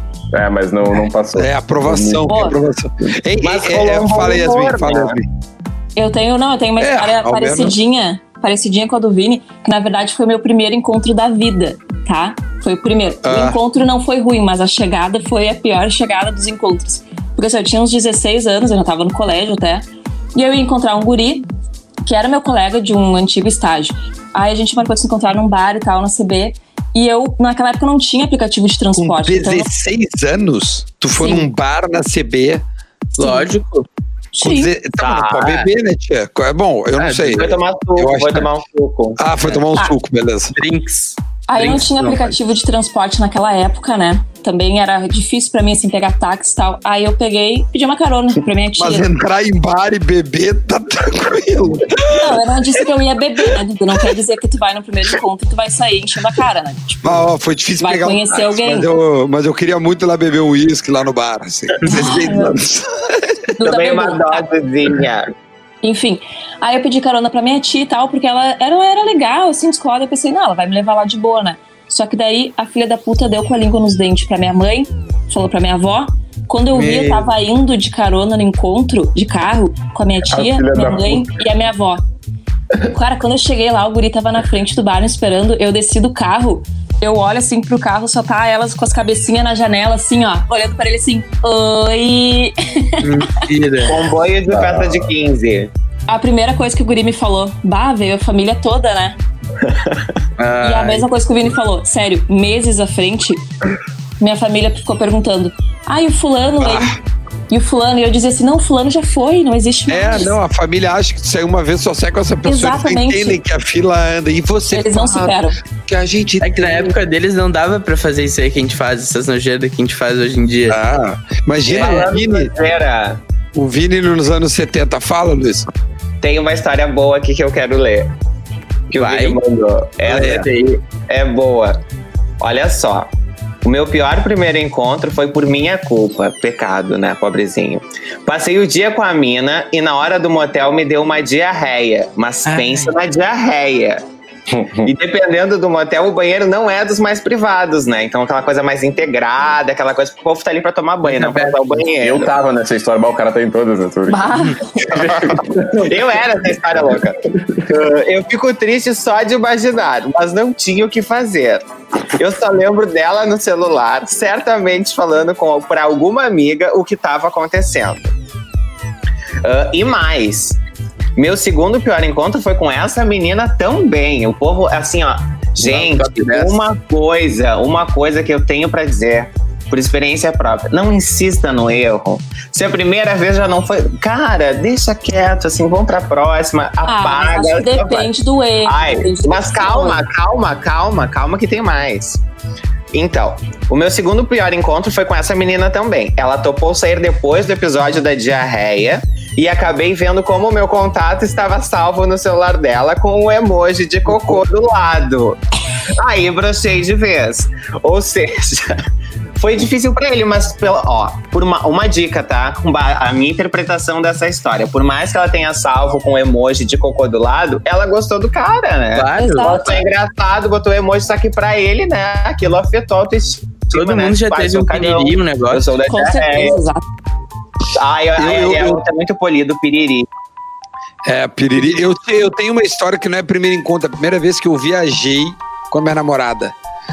É, mas não, não passou. É aprovação, Pô. é aprovação. Ei, Mas ei, rolou é, um fala, bom Yasmin, humor, fala, né? Yasmin. Eu tenho, não, eu tenho uma É, história ao menos- parecidinha, parecidinha com a do Vini, que na verdade foi meu primeiro encontro da vida, tá? Foi o primeiro. Ah. O encontro não foi ruim, mas a chegada foi a pior chegada dos encontros. Porque assim, eu tinha uns 16 anos, eu já tava no colégio até, e eu ia encontrar um guri, que era meu colega de um antigo estágio. Aí a gente marcou de se encontrar num bar e tal, na CB, e eu, naquela época, não tinha aplicativo de Com transporte. então eu não 16 anos, tu foi Sim. num bar na CB. Com Lógico. tinha. deze- Tá, mas não Tá. pode beber, né, tia? É bom, eu não Ah, sei. Vai tomar Eu acho suco, vai que- tomar um suco. Ah, foi tomar um Ah. suco, beleza. Drinks. Aí não Drinks, tinha não, aplicativo de transporte naquela época, né? Também era difícil pra mim, assim, pegar táxi e tal. Aí eu peguei, pedi uma carona pra minha tia. Mas entrar em bar e beber tá tranquilo. Não, eu não disse que eu ia beber, né, Dudu? Não quer dizer que tu vai no primeiro encontro e tu vai sair enchendo a cara, né? Tipo, Mas, ó, foi difícil Vai pegar um conhecer táxi, alguém. Mas eu, mas eu queria muito ir lá beber um uísque lá no bar. Assim, 16 Ah. anos. Duda Tomei uma bebeu. dosezinha. Enfim, aí eu pedi carona pra minha tia e tal, porque ela era, era legal, assim, de escola. Eu pensei, não, ela vai me levar lá de boa, né? Só que daí a filha da puta deu com a língua nos dentes pra minha mãe, falou pra minha avó. Quando eu vi, eu Meu. tava indo de carona no encontro, de carro, com a minha tia, filha minha da mãe e a minha avó. Cara, quando eu cheguei lá, o guri tava na frente do bar me esperando. Eu desci do carro, eu olho assim pro carro, só tá elas com as cabecinhas na janela, assim, ó, olhando pra ele assim, oi. Mentira. Comboio de Tá. festa de 15. A primeira coisa que o guri me falou, bah, veio a família toda, né? E a Ai, mesma coisa que o Vini falou, sério, meses à frente, minha família ficou perguntando: ah, e o fulano, hein? E o fulano? E eu dizia assim: não, o fulano já foi, não existe É, mais. não, a família acha que tu saiu uma vez só sai com essa pessoa. Eles não Exatamente. entendem que a fila anda. E você Eles não fala superam. que a gente É que na época deles não dava pra fazer isso aí que a gente faz, essas nojeiras que a gente faz hoje em dia. Ah, imagina É. o, Vini, Vera, o Vini nos anos 70. Fala, Luiz. tem uma história boa aqui que eu quero ler. Ah, Que o Vai. Vini mandou. Essa é. daí é boa. Olha só. O meu pior primeiro encontro foi por minha culpa. Pecado, né, pobrezinho? Passei o dia com a mina e na hora do motel me deu uma diarreia. Mas Ai. pensa na diarreia. E dependendo do motel, o banheiro não é dos mais privados, né? Então aquela coisa mais integrada, aquela coisa que o povo tá ali pra tomar banho, não pra usar o banheiro. Eu tava nessa história, mas o cara tá em todas, né? tô brincando. Bah, Eu era essa história louca. Uh, Eu fico triste só de imaginar, mas não tinha o que fazer. Eu só lembro dela no celular, certamente falando com para alguma amiga o que estava acontecendo. Uh, e mais, meu segundo pior encontro foi com essa menina também. O povo, assim, ó, gente, top dessa. uma coisa, uma coisa que eu tenho pra dizer. Por experiência própria. Não insista no erro. Se a primeira vez já não foi. Cara, deixa quieto, assim, vamos pra próxima. ah, mas Apaga. acho que depende do erro. Ai, depende do mas pessoa. calma, calma, calma, calma que tem mais. Então, o meu segundo pior encontro foi com essa menina também. Ela topou sair depois do episódio da diarreia e acabei vendo como o meu contato estava salvo no celular dela com o emoji de cocô do lado. Aí brochei de vez. Ou seja, foi difícil pra ele, mas pela, ó, por uma, uma dica, tá? Com ba- a minha interpretação dessa história. Por mais que ela tenha salvo com o emoji de cocô do lado, ela gostou do cara, né? É. Claro, Exato. Botou engraçado, botou emoji, só que pra ele, né? Aquilo afetou a autoestima. todo né? mundo já Pai, teve sou um cagão, piriri, um Eu negócio. sou da Com diarreia. certeza, exato. Ai, ai, Eu- eu- Ariel tá muito polido, piriri. É, piriri. Eu, te- eu tenho uma história que não é primeiro encontro, é a primeira vez que eu viajei com a minha namorada.